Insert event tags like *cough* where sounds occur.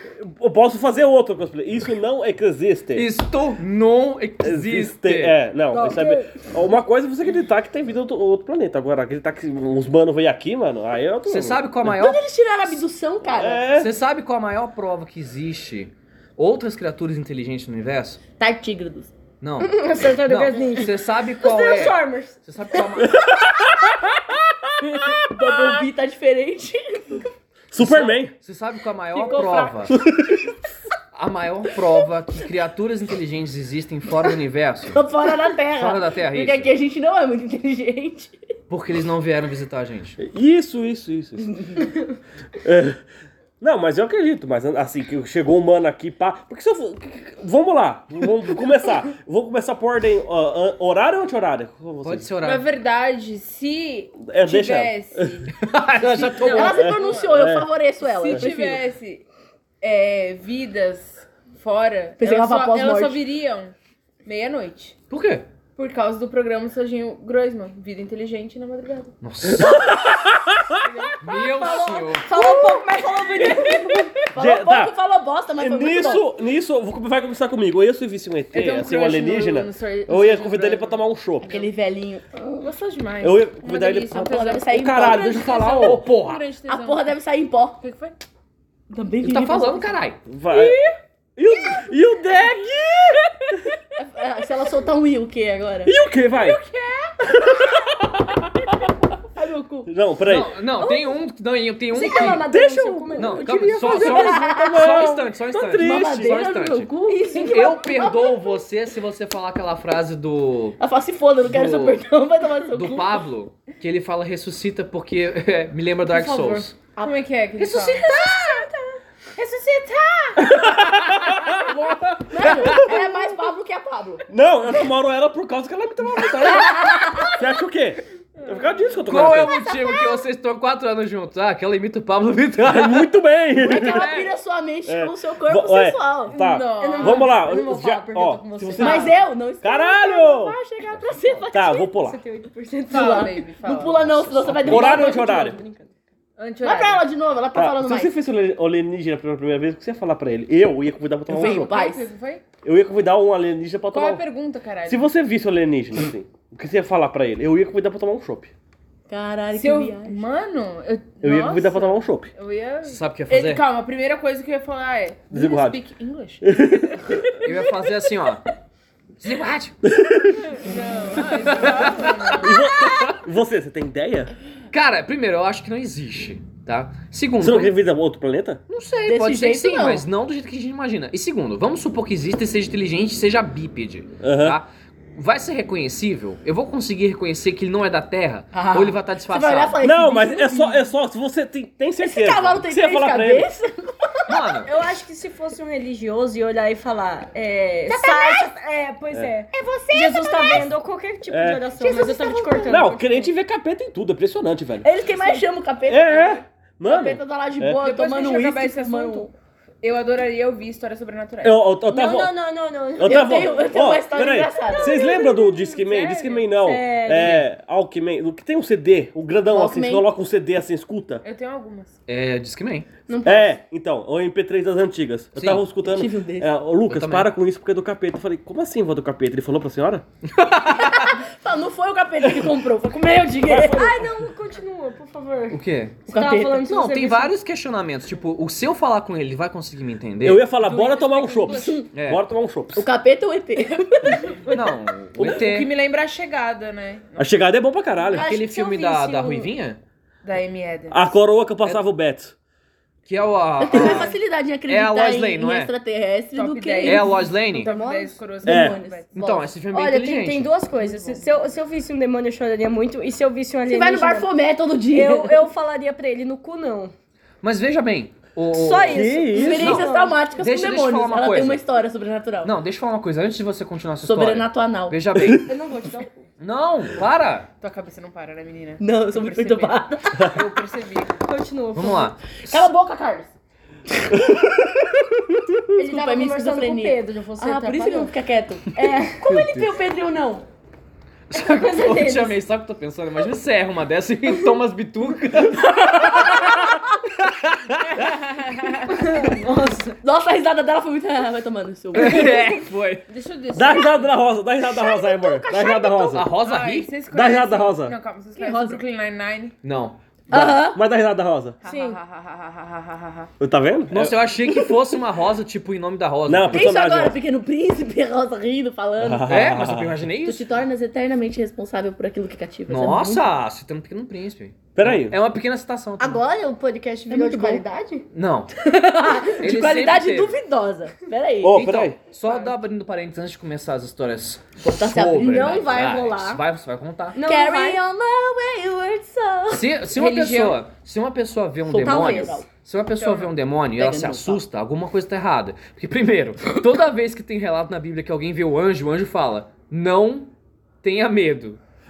Eu posso fazer outro cosplay. Isso não existe. Isto não existe. É, não. Não. isso é bem- Uma coisa é você acreditar que tem vida em outro, outro planeta. Agora, acreditar que uns manos veio aqui, mano, aí é outro. Você sabe qual a maior Quando eles tiraram a abdução, cara, É. Você sabe qual a maior prova que existe outras criaturas inteligentes no universo? Tá, tartígrados. Não. As tartarugas Não. ninja. Você sabe qual é? Transformers. Você sabe qual a ma- O Bumblebee tá diferente. Superman. Você sabe qual a maior Ficou prova? A maior prova que criaturas inteligentes existem fora do universo? Tô fora da Terra. Fora da Terra, Porque isso. aqui a gente não é muito inteligente. Porque eles não vieram visitar a gente. Isso, isso, isso. isso. É. Não, mas eu acredito, mas assim, que chegou um mano aqui, pá. Porque se eu. for- Vamos lá, vamos começar. Vou começar por ordem ó, ó, horário ou anti-horário? Como Pode vocês- ser Na horário. verdade, se É, deixa ela. tivesse. *laughs* Ela já tomou. É. Ela se pronunciou, eu favoreço ela. Se eu prefiro. tivesse é, vidas fora, Pensei que elas, ela só, falava elas só pós-morte. viriam meia-noite. Por quê? Por causa do programa Serginho Groisman, Vida Inteligente na Madrugada. Nossa. *laughs* Meu senhor. Falou pouco, mas falou bonito. falou Gente, tá. pouco, falou bosta, mas foi muito bom. Nisso, nisso, vou- vai começar comigo. Eu, se eu visse um ET, Eu tenho um assim, um crush no- alienígena, no Sr. eu ia Sr. convidar ele Brown. pra tomar um chopp. Aquele velhinho. Gostoso demais. Eu ia Uma convidar ele delícia, pra- um tesão. Deve sair em Caralho, pó. deixa eu falar, ô Um porra. grande A tesão. porra deve sair em pó. O que que foi? Também Ele tá falando, caralho. Vai. E o, e o Deck? Ah, Se ela soltar um i, o que agora? E o que, vai? Ai, meu cu. Não, peraí. Não, não, tem um. Não, tem um. Você que- quer uma madeira Deixa no seu eu- cu, meu? Não, Eu calma, queria só, fazer só, uma só um instante, só um Tô instante. triste. Só um mamadeira no instante. meu cu? Isso, que Eu perdoo você se você falar aquela frase do. Ela fala, se foda, eu não quero Do- seu perdão, vai tomar no seu Do cu. Pablo, que ele fala ressuscita porque *laughs* é, me lembra Dark favor. Souls. Como é que é? Que ele fala? Mano, ela é mais Pablo que a Pablo. Não, eu namoro ela por causa que ela me tomou uma vontade. Você acha o quê? É por causa disso que eu tô Qual é com o motivo que vocês estão quatro anos juntos? Ah, que ela imita o Pablo Vittar. ela. Ah, Muito bem. Porque ela pira sua mente É. com o seu corpo Ué, sensual. Tá, Não. Eu não vou- vamos lá. eu não vou Já- falar porque eu tô com ó, se você. você... Mas eu não estou Caralho! pra chegar pra você, vai Tá, vou pular. 78%. Fala, pular. baby, fala. Não pula não, senão você vai derrubar. Horário ou a gente de anti-horário? novo. Vai pra Anti-horário. ela de novo, ela tá Tá, falando se mais. você fez o alienígena pela primeira vez, o que você ia falar pra ele? Eu ia convidar pra tomar um Vem, chopp. Qual paz. que foi? Eu ia convidar um alienígena pra Qual tomar é a um pergunta, caralho? Se você visse o alienígena assim, o que você ia falar pra ele? Eu ia convidar pra tomar um chopp. Caralho, Se que eu... viagem. Mano, eu... Eu ia Nossa, convidar pra tomar um chopp. Eu ia... Você sabe o que eu ia Ele, fazer? calma, a primeira coisa que eu ia falar é... do you Desigualado. speak *laughs* English? Eu ia fazer assim, ó. Desliga o rádio. E você, você tem ideia? Cara, primeiro, eu acho que não existe, tá? Segundo, Você não quer vir a outro planeta? não sei, Desse pode ser que jeito, sim, não. mas não do jeito que a gente imagina. E segundo, vamos supor que exista e seja inteligente, seja bípede, Aham. tá? Vai ser reconhecível? Eu vou conseguir reconhecer que ele não é da Terra? Ah. ou ele vai estar Você disfarçado? vai olhar e falar esse Não, bicho mas é vive. só, é só, se você tem, tem certeza. Esse cavalo tem você ia três falar pra ele, cabeças? Mano, Eu acho que se fosse um religioso e olhar e falar, é. Sai, é, pois é. É você, Jesus tá vendo, ou qualquer tipo É. de oração, mas eu tava te cortando. Não, crente vê capeta em tudo, é impressionante, velho. Eles quem mais chama o capeta. É, é. O Mano, eu, capeta tá lá de É. boa, Depois que a tomando gente acabar uísque, esse fumando... assunto, eu adoraria ouvir histórias sobrenaturais. eu, eu tava. Não, não, não, não, não. Eu tava. tenho- eu tenho ó, uma história peraí. engraçada. Vocês lembram do Disque Man? Sério? Disque Man não. Sério. É. Alckmin. O que tem um CD? O grandão assim, Walkman. você coloca um CD assim, escuta. Eu tenho algumas. é, diz que nem. É, então, o MP3 das antigas. Eu Sim. tava escutando. Eu tive um desse. É, ô, Eu Lucas, também. para com isso porque é do capeta. Eu falei, como assim, vó do capeta? Ele falou pra senhora? Fala, Não foi o capeta que comprou, foi com o meu dinheiro. Ai, não, continua, por favor. O quê? Você capeta. tava falando de Não, você tem ver- vários questionamentos. Tipo, o se eu falar com ele, ele vai conseguir me entender? Eu ia falar, bora tomar um chopp. É. Bora tomar um chopp. O capeta ou o ET? Não, o ET. O que me lembra a chegada, né? A chegada é bom pra caralho. Acho Aquele que se eu filme da, visse da o- Ruivinha? Da Amy Adams. A coroa que eu passava o Beto. Que é o. *laughs* a- Tem mais a- facilidade em É a acreditar Lois em, Lane, não em é? extraterrestre Top do que... 10. é a Lois Lane? Top Demônios? 10 coroas É. demônios. Então, esse filme é bem Então, Olha, tem, inteligente. tem duas coisas. Se, se eu, se eu visse um demônio, eu choraria muito. E se eu visse um Você alienígena... vai no Barfomé todo dia. eu, eu falaria pra ele, no cu não. Mas veja bem. O... Só isso. tá isso? *laughs* Experiências Não. traumáticas Deixa- com deixa eu demônios. falar uma Ela tem coisa. uma história sobrenatural. Não, deixa eu falar uma coisa antes de você continuar essa história. Sobrenato anal. Veja bem. *laughs* Eu não vou te dar um o cu. Não, para! Tua cabeça não para, né, menina? Não, eu sou muito percebi. perturbada. Eu percebi. Continua. Vamos *laughs* lá. Cala a boca, Carlos. Ele Desculpa, tava é minha conversando com o esquizofrenia. Pedro, você tá ah, por isso que ele não fica quieto. É. Como ele tem o Pedro e eu não? Sabe coisa o que eu deles. te amei? Sabe o que eu tô pensando? Imagina você erra uma dessa e *laughs* toma as bitucas. *laughs* Nossa. Nossa, a risada dela foi muito... Ah, vai tomando seu... é, foi. Deixa eu descer. Dá risada da rosa, dá risada da rosa aí, amor. Dá risada da A rosa. Rosa Ai, ri? vocês Dá conhecem- risada, Rosa. Não, calma, vocês Que conhecem Rosa? Brooklyn Nine-Nine? Não. Aham. Mas dá risada da rosa. Sim. Ha, ha, ha, ha, ha, ha, ha, ha, ha. Tá vendo? Nossa, eu achei que fosse uma rosa, tipo, em nome da rosa. Não, Isso personagem. agora, Pequeno Príncipe, Rosa rindo, Ah, falando. *laughs* É, mas *laughs* eu imaginei Tu isso. te tornas eternamente responsável por aquilo que É cativa. Nossa, você tem um pequeno príncipe. Peraí. É uma pequena citação. também. Agora o podcast virou É muito de bom. qualidade? *laughs* Não. De qualidade duvidosa. Peraí. Ô, Então, peraí. só dá abrindo parênteses antes de começar as histórias Tá certo. sobre... Não vai Ah, rolar. isso Vai, você vai contar. Não, Carry não vai. on my wayward soul. Se, se uma Religião. pessoa, se uma pessoa vê um Sou demônio, talvez. se uma pessoa vê um demônio e Pega ela no se meu assusta, alguma coisa tá errada. Porque primeiro, toda vez que tem relato na Bíblia que alguém vê o anjo, o anjo fala: "Não tenha medo.